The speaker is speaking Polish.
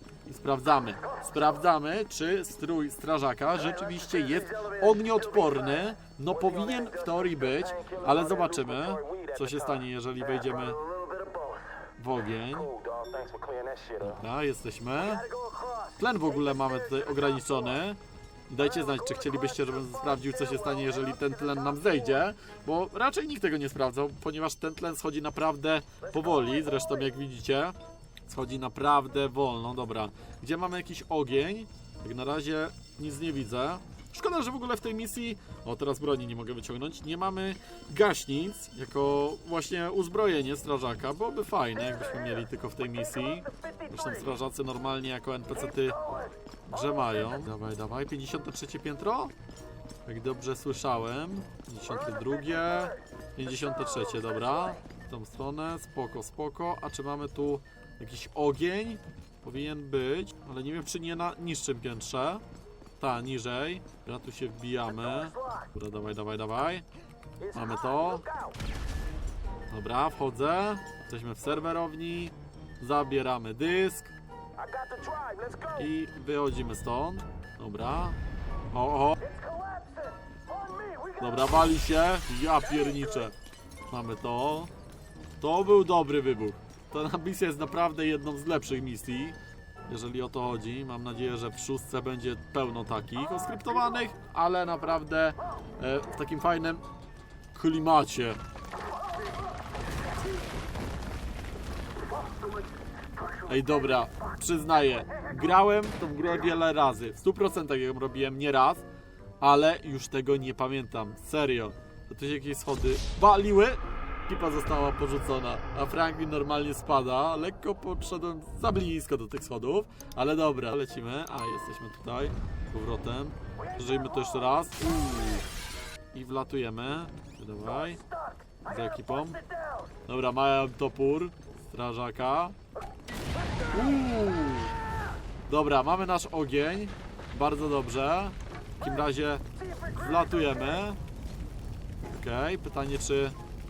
I sprawdzamy. Sprawdzamy, czy strój strażaka rzeczywiście jest ognioodporny. No powinien w teorii być, ale zobaczymy, co się stanie, jeżeli wejdziemy of both. w ogień. Dobra, jesteśmy. Tlen w ogóle mamy tutaj ograniczony. Dajcie znać, czy chcielibyście, żebym sprawdził, co się stanie, jeżeli ten tlen nam zejdzie, bo raczej nikt tego nie sprawdzał, ponieważ ten tlen schodzi naprawdę powoli, zresztą jak widzicie, Schodzi naprawdę wolno, dobra. Gdzie mamy jakiś ogień? Jak na razie nic nie widzę. Szkoda, że w ogóle w tej misji, o teraz broni nie mogę wyciągnąć, nie mamy gaśnic jako właśnie uzbrojenie strażaka. Byłoby fajne, jakbyśmy mieli tylko w tej misji. Zresztą strażacy normalnie jako NPC-ty grze mają. Dawaj, dawaj, 53 piętro? Jak dobrze słyszałem. 52, 53, dobra. W tą stronę, spoko, spoko. A czy mamy tu jakiś ogień? Powinien być, ale nie wiem czy nie na niższym piętrze. Ta, niżej. Dobra, tu się wbijamy. Dobra, dawaj, dawaj, dawaj. Mamy to. Dobra, wchodzę. Jesteśmy w serwerowni. Zabieramy dysk I wychodzimy stąd. Dobra. O, o, Dobra, wali się. Ja pierniczę. Mamy to. To był dobry wybuch. Ta misja jest naprawdę jedną z lepszych misji. Jeżeli o to chodzi. Mam nadzieję, że w szóstce będzie pełno takich oskryptowanych, ale naprawdę e, w takim fajnym klimacie. Ej, dobra, przyznaję, grałem tą grę wiele razy. W 100% ją robiłem nie raz, ale już tego nie pamiętam. Serio. To tu się jakieś schody waliły, kipa została porzucona, a Franklin normalnie spada. Lekko podszedłem za blisko do tych schodów, ale dobra, lecimy. A, jesteśmy tutaj, z powrotem. Przeżyjmy to jeszcze raz. Uuu. I wlatujemy. Dawaj. Z ekipą. Dobra, mają topór strażaka. Uuu. Dobra, mamy nasz ogień. Bardzo dobrze. W takim razie wlatujemy. Okej, pytanie czy